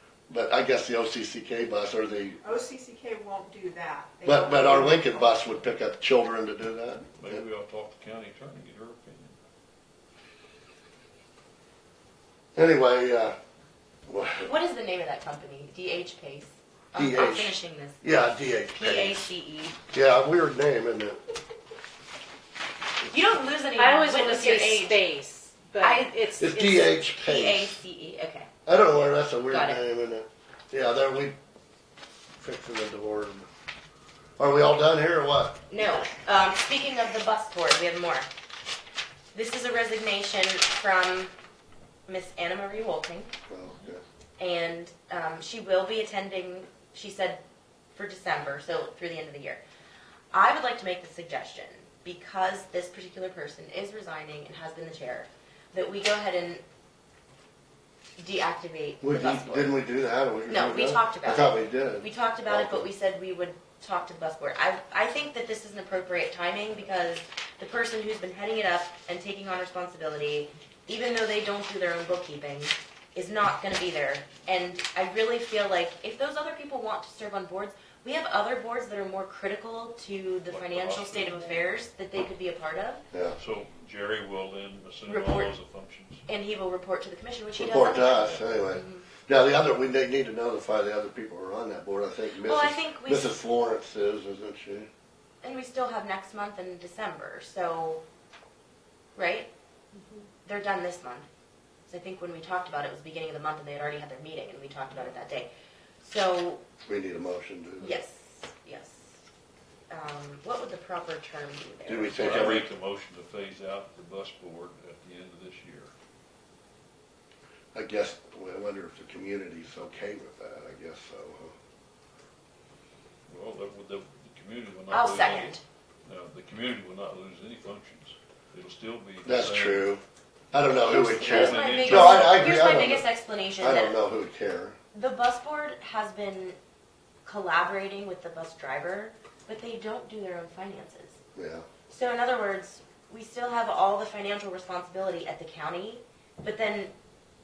But I guess the OCCK bus or the OCCK won't do that. They but won't but do our that. Lincoln bus would pick up children to do that. Maybe we ought to talk to the county attorney, get her opinion. Anyway, uh, well, What is the name of that company? DH Pace. I'm, I'm DH. finishing this. yeah, DH. P A C E. Yeah, weird name, isn't it? You don't lose any. I always with want to your say age. space, but I- it's, It's DH P A Pace. C E. Okay. I don't know where that's a weird Got it. name, isn't it? Yeah, there we fixing the door. Are we all done here or what? No. Um, speaking of the bus board, we have more. This is a resignation from Miss Anna Marie Wolting. Well, yeah. and um, she will be attending, she said, for December, so through the end of the year. I would like to make the suggestion, because this particular person is resigning and has been the chair, that we go ahead and deactivate We the bus did, didn't board. we do that? Or we No, did we that? talked about I thought we did. We talked about it, but we said we would talk to the bus board. I, I think that this is an appropriate timing, because the person who's been heading it up and taking on responsibility, even though they don't do their own bookkeeping, is not gonna be there. And I really feel like if those other people want to serve on boards, we have other boards that are more critical to the Like the financial hospital. state of affairs that they could be a part of, yeah. So Jerry will then assume all Report. those functions. and he will report to the commission, which he does. Report to anyway. us anyway. Now the other, we they need to notify the other people who are on that board. I think Mrs. Well, I think we- Mrs. Florence is, isn't she? And we still have next month and December, so, right? They're done this month. So I think when we talked about it, it was beginning of the month and they had already had their meeting and we talked about it that day. So, We need a motion to. yes, yes. Um, what would the proper term be there? Do we So think I every make the motion to phase out the bus board at the end of this year. I guess, I wonder if the community's okay with that, I guess so. huh? Well, the, the, the community will not. I'll lose second. any- No, the community will not lose any functions. It'll still be. the That's same. true. Uh, I don't know who would Here's here's care. my No, biggest, I- I agree. here's I my don't know. biggest explanation I don't that know who would care. the bus board has been collaborating with the bus driver, but they don't do their own finances. Yeah. So in other words, we still have all the financial responsibility at the county, but then